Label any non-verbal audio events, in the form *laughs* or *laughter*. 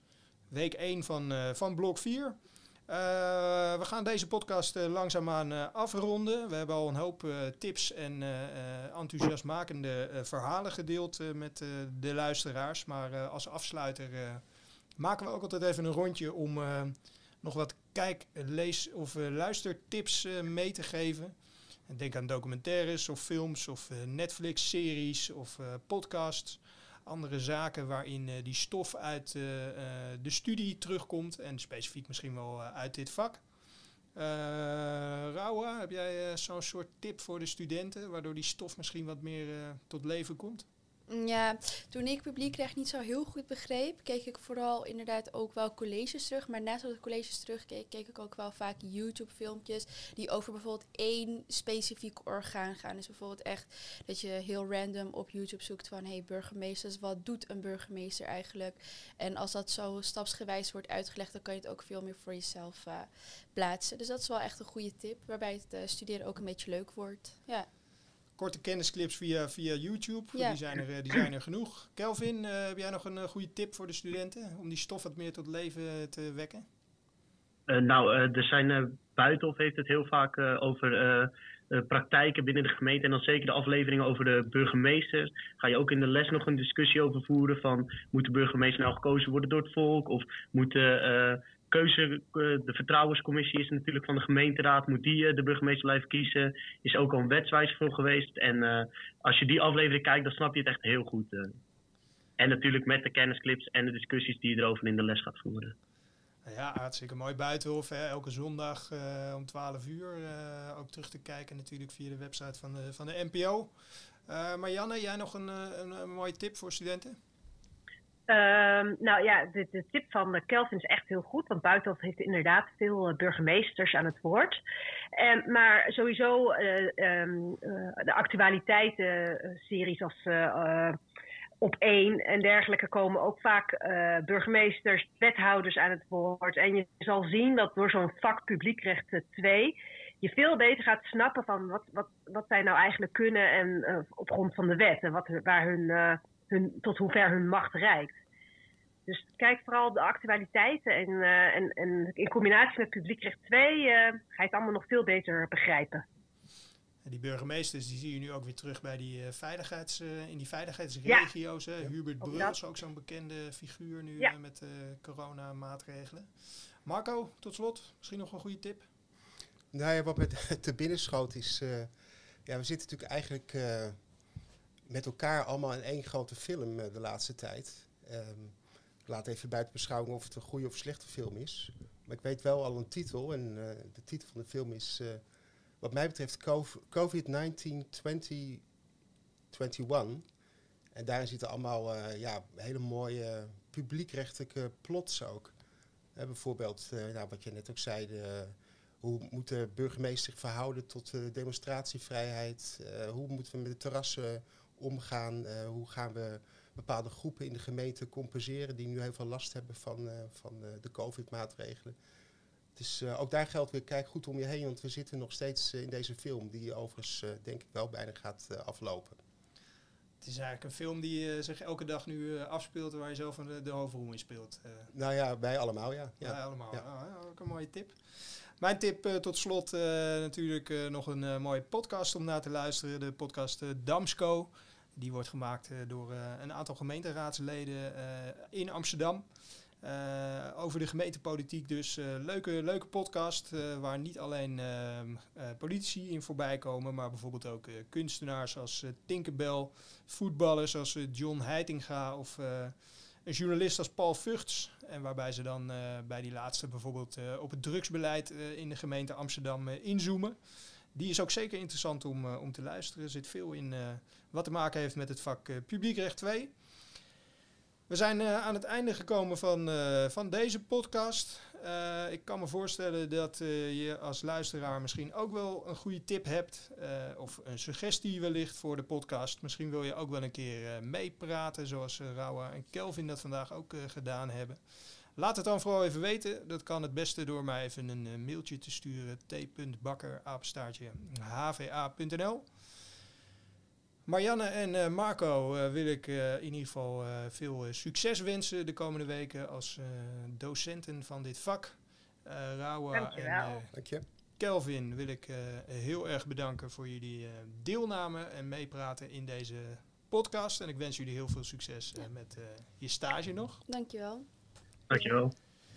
Week 1 van, van blok 4. we gaan deze podcast langzaamaan afronden. We hebben al een hoop tips en enthousiasmakende verhalen gedeeld met de luisteraars. Maar als afsluiter maken we ook altijd even een rondje om nog wat kijk, lees of luistertips mee te geven. Denk aan documentaires of films of Netflix-series of podcasts andere zaken waarin uh, die stof uit uh, de studie terugkomt en specifiek misschien wel uit dit vak. Rauwa, heb jij zo'n soort tip voor de studenten waardoor die stof misschien wat meer tot leven komt? Ja, toen ik publiekrecht niet zo heel goed begreep, keek ik vooral inderdaad ook wel colleges terug. Maar naast dat ik colleges terugkeek, keek ik ook wel vaak YouTube-filmpjes die over bijvoorbeeld één specifiek orgaan gaan. Dus bijvoorbeeld echt dat je heel random op YouTube zoekt van, hey burgemeesters, wat doet een burgemeester eigenlijk? En als dat zo stapsgewijs wordt uitgelegd, dan kan je het ook veel meer voor jezelf uh, plaatsen. Dus dat is wel echt een goede tip, waarbij het uh, studeren ook een beetje leuk wordt. Ja korte kennisclips via, via YouTube. Die, zijn er, eh, die zijn er genoeg. Kelvin, uh, heb jij nog een uh, goede tip voor de studenten om die stof wat meer tot leven te wekken? nou, er zijn Buitenhof heeft het heel vaak over praktijken binnen de gemeente. En dan zeker de afleveringen over de burgemeester. Ga je ook in de les nog een discussie over voeren van moet de burgemeester nou gekozen worden door het volk? Of moeten keuze, eh, de vertrouwenscommissie is natuurlijk van de gemeenteraad. Moet die eh, de burgemeester blijven kiezen? Is ook al een wetswijziging geweest. En eh, als je die aflevering kijkt, dan snap je het echt heel goed. En natuurlijk met de kennisclips en de discussies die je erover in de les gaat voeren. Ja, hartstikke mooi. Buitenhof, hè? elke zondag om 12 uur. ook terug te kijken natuurlijk via de website van de, van de NPO. Marianne, jij nog een, een mooie tip voor studenten? Um, nou ja, de, tip van Kelvin is echt heel goed. Want Buitenhof heeft inderdaad veel uh, burgemeesters aan het woord. En, maar sowieso um, uh, de actualiteiten-series als Op één en dergelijke komen ook vaak burgemeesters, wethouders aan het woord. En je zal zien dat door zo'n vak publiekrecht 2 je veel beter gaat snappen van wat, wat, wat zij nou eigenlijk kunnen en op grond van de wet. En wat, waar hun hun, tot hoever hun macht reikt. Dus kijk vooral op de actualiteiten en, uh, en, en in combinatie met publiekrecht 2 uh, eh, ga je het allemaal nog veel beter begrijpen. En die burgemeesters die zie je nu ook weer terug bij die, uh, veiligheids, in die veiligheidsregio's. Ja. Hubert Brul is ook zo'n bekende figuur nu ja. met coronamaatregelen. Marco, tot slot, misschien nog een goede tip? Nou ja, wat met *laughs* te binnen schoot is... ja, we zitten natuurlijk eigenlijk met elkaar allemaal in één grote film de laatste tijd. Um, ik laat even buiten beschouwing of het een goede of slechte film is. Maar ik weet wel al een titel. En uh, de titel van de film is, uh, wat mij betreft, COVID-19 2021. En daarin zitten allemaal uh, ja, hele mooie publiekrechtelijke plots ook. bijvoorbeeld, nou, wat je net ook zei, hoe moet de burgemeester zich verhouden tot de demonstratievrijheid? hoe moeten we met de terrassen omgaan? hoe gaan we bepaalde groepen in de gemeente compenseren die nu heel veel last hebben van, uh, van uh, de COVID-maatregelen. Dus uh, ook daar geldt weer, kijk goed om je heen, want we zitten nog steeds in deze film, die overigens denk ik wel bijna gaat aflopen. Het is eigenlijk een film die zich elke dag nu afspeelt, waar je zelf de, de hoofdrol in speelt. nou ja, wij allemaal, ja. Ja, wij allemaal. Ja. Ah, ook een mooie tip. Mijn tip tot slot natuurlijk nog een mooie podcast om naar te luisteren. De podcast Damsco. Die wordt gemaakt eh, door eh, een aantal gemeenteraadsleden eh, in Amsterdam. over de gemeentepolitiek dus. leuke, leuke podcast waar niet alleen politici in voorbij komen, maar bijvoorbeeld ook kunstenaars als Tinkerbell, voetballers als John Heitinga of een journalist als Paul Vugts. En waarbij ze dan bij die laatste bijvoorbeeld op het drugsbeleid in de gemeente Amsterdam inzoomen die is ook zeker interessant om, uh, om te luisteren. Er zit veel in uh, wat te maken heeft met het vak uh, publiekrecht 2. We zijn aan het einde gekomen van, van deze podcast. ik kan me voorstellen dat je als luisteraar misschien ook wel een goede tip hebt. of een suggestie wellicht voor de podcast. Misschien wil je ook wel een keer meepraten, zoals Rauwa en Kelvin dat vandaag ook gedaan hebben. Laat het dan vooral even weten. Dat kan het beste door mij even een uh, mailtje te sturen. t.bakker.hva.nl Marianne en uh, Marco uh, wil ik in ieder geval veel succes wensen de komende weken als docenten van dit vak. Rauwa en Kelvin wil ik heel erg bedanken voor jullie deelname en meepraten in deze podcast. En ik wens jullie heel veel succes met je stage nog. Dankjewel. Dankjewel.